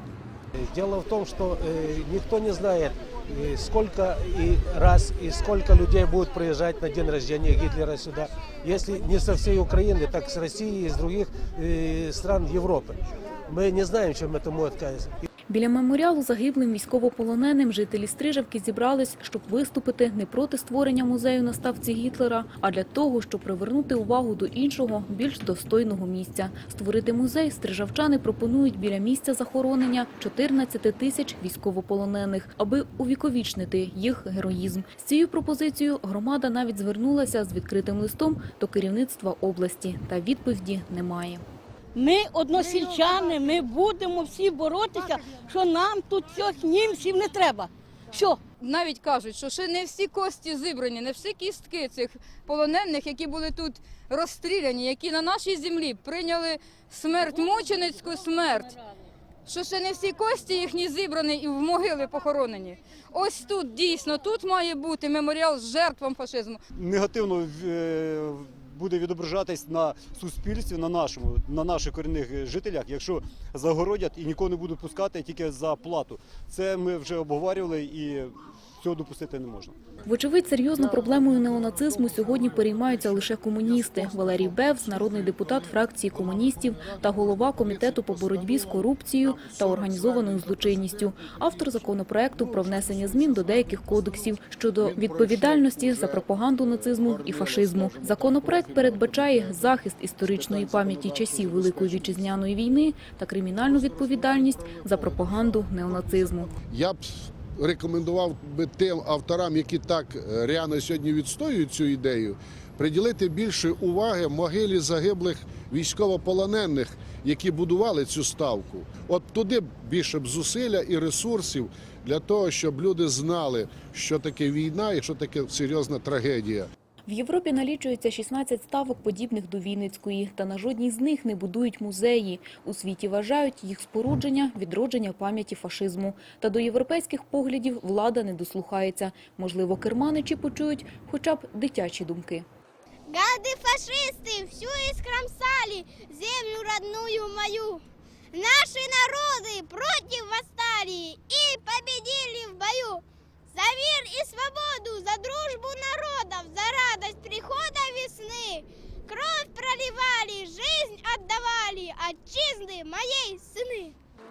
Діло в тому, що ніхто не знает, и сколько и раз и сколько людей будет приезжать на день рождения Гитлера сюда, если не со всей Украины, так с России и из других э, стран Европы. Мы не знаем, чем это может кончиться. Біля меморіалу загиблим військовополоненим жителі Стрижавки зібрались, щоб виступити не проти створення музею на ставці Гітлера, а для того, щоб привернути увагу до іншого, більш достойного місця. Створити музей стрижавчани пропонують біля місця захоронення 14 тисяч військовополонених, аби увіковічнити їх героїзм. З цією пропозицією громада навіть звернулася з відкритим листом до керівництва області, та відповіді немає. Ми односельчани, ми будемо всі боротися, що нам тут цих німців не треба. Що? Навіть кажуть, що ще не всі кості зібрані, не всі кістки цих полонених, які були тут розстріляні, які на нашій землі прийняли смерть, мученицьку смерть. Що ще не всі кості їхні зібрані і в могили похоронені. Ось тут дійсно тут має бути меморіал жертвам фашизму. негативно е, буде відображатись на суспільстві, на нашому, на наших корінних жителях, якщо загородять і нікого не будуть пускати тільки за плату. Це ми вже обговорювали і цього допустити не можна. Вочевидь, серйозно проблемою неонацизму сьогодні переймаються лише комуністи. Валерій Бевс, народний депутат фракції комуністів та голова комітету по боротьбі з корупцією та організованою злочинністю. Автор законопроекту про внесення змін до деяких кодексів щодо відповідальності за пропаганду нацизму і фашизму. Законопроект передбачає захист історичної пам'яті часів Великої вітчизняної війни та кримінальну відповідальність за пропаганду неонацизму. Я б рекомендував би тим авторам, які так реально сьогодні відстоюють цю ідею, приділити більше уваги могилі загиблих військовополонених, які будували цю ставку. От туди більше б зусилля і ресурсів для того, щоб люди знали, що таке війна і що таке серйозна трагедія. В Європі налічується 16 ставок, подібних до Вінницької, та на жодній з них не будують музеї. У світі вважають їх спорудження, відродження пам'яті фашизму. Та до європейських поглядів влада не дослухається. Можливо, керманичі почують хоча б дитячі думки. Гады фашисти, всю искромсали землю родную мою. Наши народы против восстали и моєї сини.